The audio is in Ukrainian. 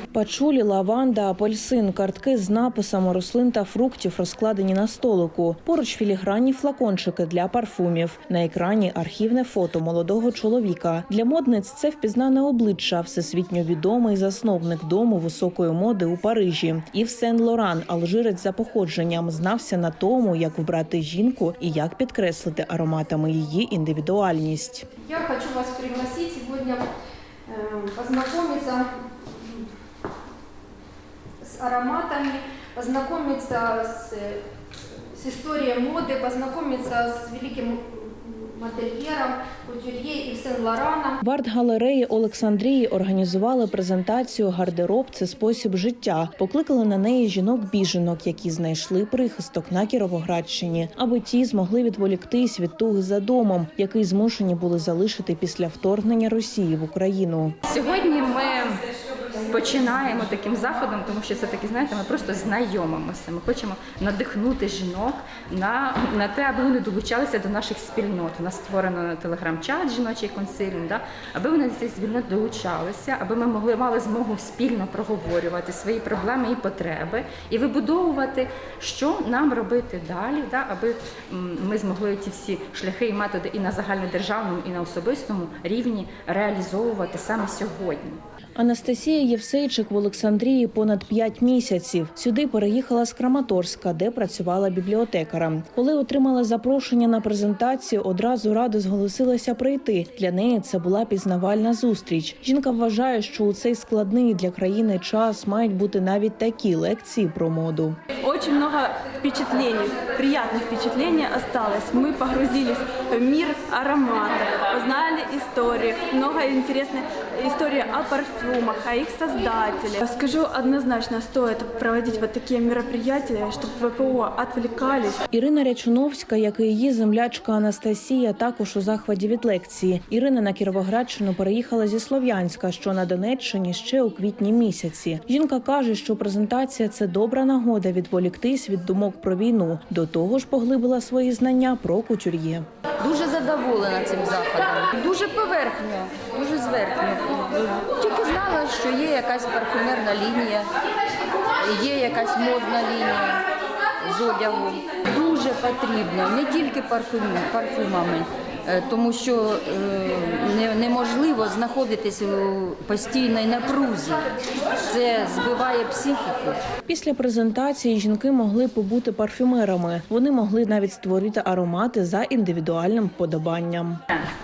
Пачулі, лаванда, апельсин, картки з написами рослин та фруктів розкладені на столику. Поруч філігранні флакончики для парфумів. На екрані архівне фото молодого чоловіка. Для модниць це впізнане обличчя, всесвітньо відомий засновник дому високої моди у Парижі. Ів Сен Лоран, алжирець за походженням, знався на тому, як вбрати жінку і як підкреслити ароматами її індивідуальність. Я хочу вас пригласить сегодня э, познакомиться м, с ароматами, познакомиться с, с историей моды, познакомиться с великим м, модельером, кутюрье Ив Сен-Лораном. В арт-галереї Олександрії організували презентацію Гардероб це спосіб життя. Покликали на неї жінок-біженок, які знайшли прихисток на Кіровоградщині, аби ті змогли відволіктись від туги за домом, який змушені були залишити після вторгнення Росії в Україну. Сьогодні ми починаємо таким заходом, тому що це таки, знаєте, ми просто знайомимося. Ми хочемо надихнути жінок на, на те, аби вони долучалися до наших спільнот. У нас створено телеграм-чат жіночий консиліум, да? аби вони до цих спільнот долучалися, аби ми могли мали змогу спільно проговорювати свої проблеми і потреби і вибудовувати, що нам робити далі, да? аби ми змогли ті всі шляхи і методи і на загальнодержавному, і на особистому рівні реалізовувати саме сьогодні. Анастасія Євсейчик в Олександрії понад п'ять місяців. Сюди переїхала з Краматорська, де працювала бібліотекарем. Коли отримала запрошення на презентацію, одразу радо зголосилася прийти. Для неї це була пізнавальна зустріч. Жінка вважає, що у цей складний для країни час мають бути навіть такі лекції про моду. Очень много впечатлений, приятных впечатлений осталось. Мы погрузились в мир ароматов, узнали истории, много интересной истории о парфюмах, о их создателях. Скажу однозначно, стоит проводить вот такие мероприятия, чтобы ВПО отвлекались Ірина Рячуновська, як і її землячка Анастасія, також у захваті від лекції. Ірина на Кіровоградщину переїхала зі Слов'янська, що на Донеччині ще у квітні місяці. Жінка каже, що презентація це добра нагода відволіктись від думок про війну. До того ж, поглибила свої знання про кутюр'є. Дуже задоволена цим заходом. Дуже поверхньо, дуже зверхньо. Тільки знала, що є якась парфюмерна лінія, є якась модна лінія з одягу. Дуже потрібно не тільки парфюм- парфумами, е, тому що е, неможливо знаходитись у постійній напрузі. Це збиває психіку. Після презентації жінки могли побути парфюмерами. Вони могли навіть створити аромати за індивідуальним вподобанням.